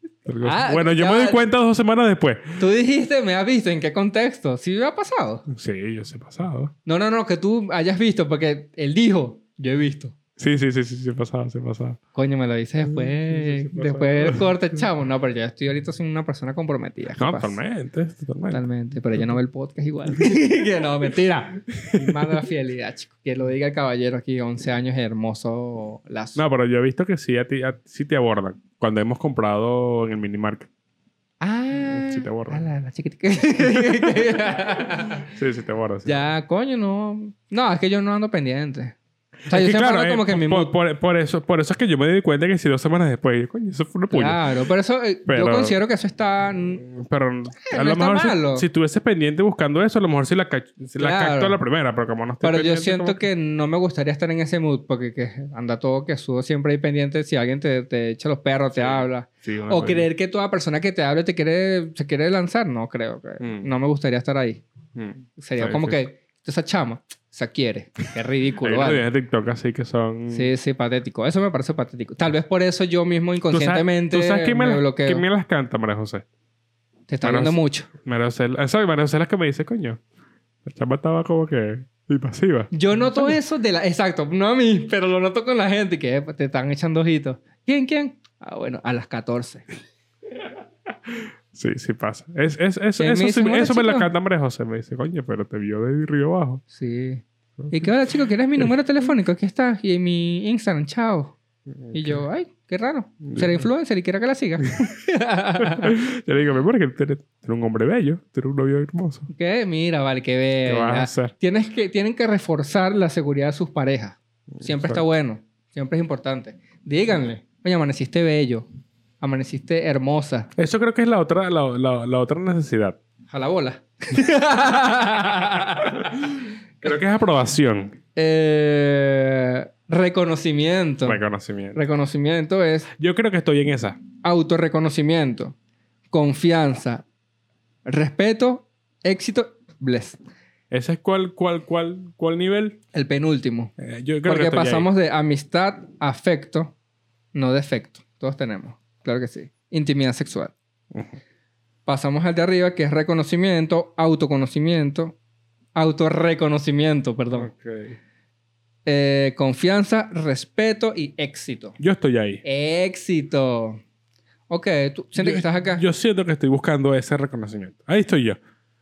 así. Ah, bueno, yo ya me doy va. cuenta dos semanas después. Tú dijiste, me has visto, ¿en qué contexto? ¿Sí me ha pasado? Sí, yo sé pasado. No, no, no, que tú hayas visto, porque él dijo, yo he visto. Sí, sí, sí, sí, sí, he pasado, sí, he pasado. Coño, me lo Ah, dices Sí, sí, sí, después, sí, después del pasado. corte, chavo. No, pero yo estoy ahorita soy una persona comprometida. No, capaz. totalmente, totalmente. Totalmente, pero ella no ve el podcast igual. que no, mentira. Más la fidelidad, chico. Que lo diga el caballero aquí, 11 años, hermoso lazo. No, pero yo he visto que sí, a ti, a- sí te abordan. Cuando hemos comprado en el minimarket. Ah, Sí te borro. a la, la chiquitica. Sí, sí te abordan. sí. ya, coño, no. No, es que yo no ando pendiente. O sea, Es yo que siempre claro, ando eh, como que en mi por, mood. por- por eso, por eso es que yo me di cuenta que si dos semanas después, yo, coño, eso fue una puya. Claro, pero eso eh, yo Pero- considero que eso está. Pero a no lo está mejor si- malo. si, estuviese pendiente buscando eso, a lo mejor si la, ca- si la Claro. cacto a la primera, pero como no estoy Pero yo pendiente, siento como- que no me gustaría estar en ese mood porque que anda todo que subo siempre ahí pendiente si alguien te, te echa los perros, te Sí. habla. Sí, una O coña. creer que toda persona que te hable te quiere, se quiere lanzar, no creo. que- Mm. No me gustaría estar ahí. Mm. Sería Sí, como sí. que esa chama se quiere. Qué Hay ridículo, unos ¿vale? videos de TikTok así que son... Sí, sí, patético. Eso me parece patético. Tal vez por eso yo mismo ¿Tú sabes- inconscientemente ¿Tú sabes quién me, me, las- bloqueo. quién me las canta, María José? Te está Bueno, viendo es- mucho. María José, esa María José es la que me dice, coño, la chamba estaba como que impasiva. Yo noto eso de la... Exacto, no a mí, pero lo noto con la gente que eh, te están echando ojitos. ¿Quién, quién? Ah, bueno, a las 14. Sí, sí pasa. Es, es, es- ¿Quién eso me sí- dice, "Hola, eso me la chico"? canta María José. Me dice, coño, pero te vio de río abajo. Sí. ¿Y qué hora, chico? ¿Quieres mi número telefónico? Aquí está. Y mi Instagram, chao. Y yo, ay, qué raro. Será influencer y quiero que la siga. Yo le digo, mi amor, que tú eres, tú eres un hombre bello, tú eres un novio hermoso. ¿Qué? Mira, vale, qué ¿Qué vas a bella. hacer? Tienes que, tienen que reforzar la seguridad de sus parejas. Siempre está Exacto. bueno. Siempre es importante. Díganle. Oye, amaneciste bello. Amaneciste hermosa. Eso creo que es la otra, la, la- la otra necesidad. A la bola. Creo que es aprobación, Eh, reconocimiento. reconocimiento. reconocimiento es Yo creo que estoy en esa. autorreconocimiento, confianza, respeto, éxito, bless. ¿Ese es cuál, cuál, cuál, cuál nivel? El penúltimo. Eh, yo creo que Porque estoy ahí. pasamos de amistad, afecto, no defecto. Todos tenemos, claro que sí. Intimidad sexual. Ujú. Pasamos al de arriba, que es reconocimiento, autoconocimiento, autorreconocimiento, perdón. Ok. Eh, confianza, respeto y éxito. Yo estoy ahí. Éxito. Ok, tú sientes que Yo- estás acá Yo siento que estoy buscando ese reconocimiento. Ahí estoy yo,